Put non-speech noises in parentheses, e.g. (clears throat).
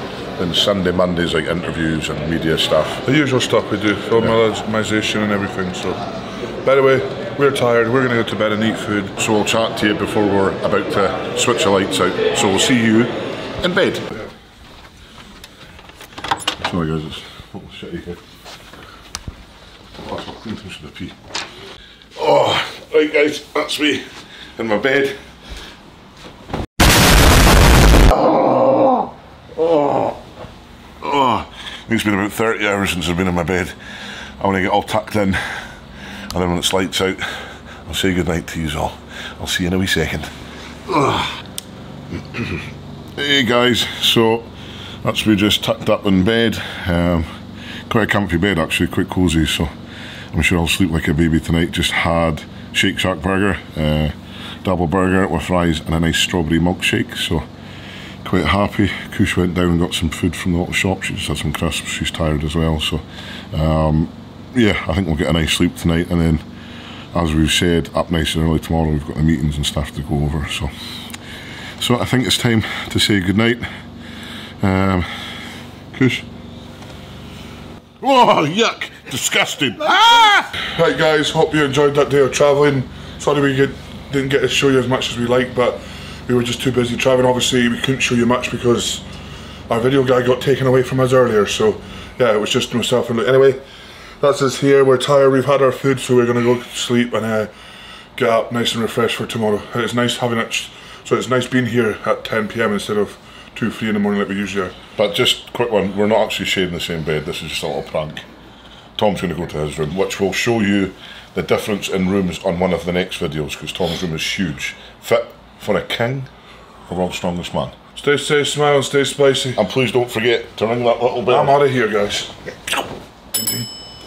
Then Sunday, Monday's like interviews and media stuff. The usual stuff we do, filmization and everything. So, by the way, we're tired. We're going to go to bed and eat food. So we'll chat to you before we're about to switch the lights out. So we'll see you in bed. Sorry guys, it's a little shitty here. Oh. Oh, right guys, that's me in my bed. Oh, it's been about 30 hours since I've been in my bed. I want to get all tucked in, and then when it's lights out, I'll say goodnight to you all. I'll see you in a wee second. (clears throat) Hey guys, so that's we just tucked up in bed. Um, quite a comfy bed actually, quite cosy. So I'm sure I'll sleep like a baby tonight. Just had Shake Shack burger, uh, double burger with fries, and a nice strawberry milkshake. So quite happy. Kush went down and got some food from the little shop. She just had some crisps. She's tired as well. So um, yeah, I think we'll get a nice sleep tonight, and then as we've said, up nice and early tomorrow. We've got the meetings and stuff to go over. So, so I think it's time to say goodnight. Um, Kush. Oh, yuck! Disgusting. (laughs) Ah! Right, guys. Hope you enjoyed that day of travelling. Sorry we get, didn't get to show you as much as we like, but we were just too busy travelling. Obviously, we couldn't show you much because our video guy got taken away from us earlier. So, yeah, it was just myself and Luke. Anyway, that's us here. We're tired. We've had our food, so we're gonna go sleep and uh, get up nice and refreshed for tomorrow. It's nice having it. So it's nice being here at 10 p.m. instead of two, three in the morning like we usually are. But just quick one, we're not actually sharing the same bed. This is just a little prank. Tom's going to go to his room, which will show you the difference in rooms on one of the next videos because Tom's room is huge. Fit for a king or world's strongest man. Stay safe, smile, and stay spicy. And please don't forget to ring that little bell. I'm out of here, guys.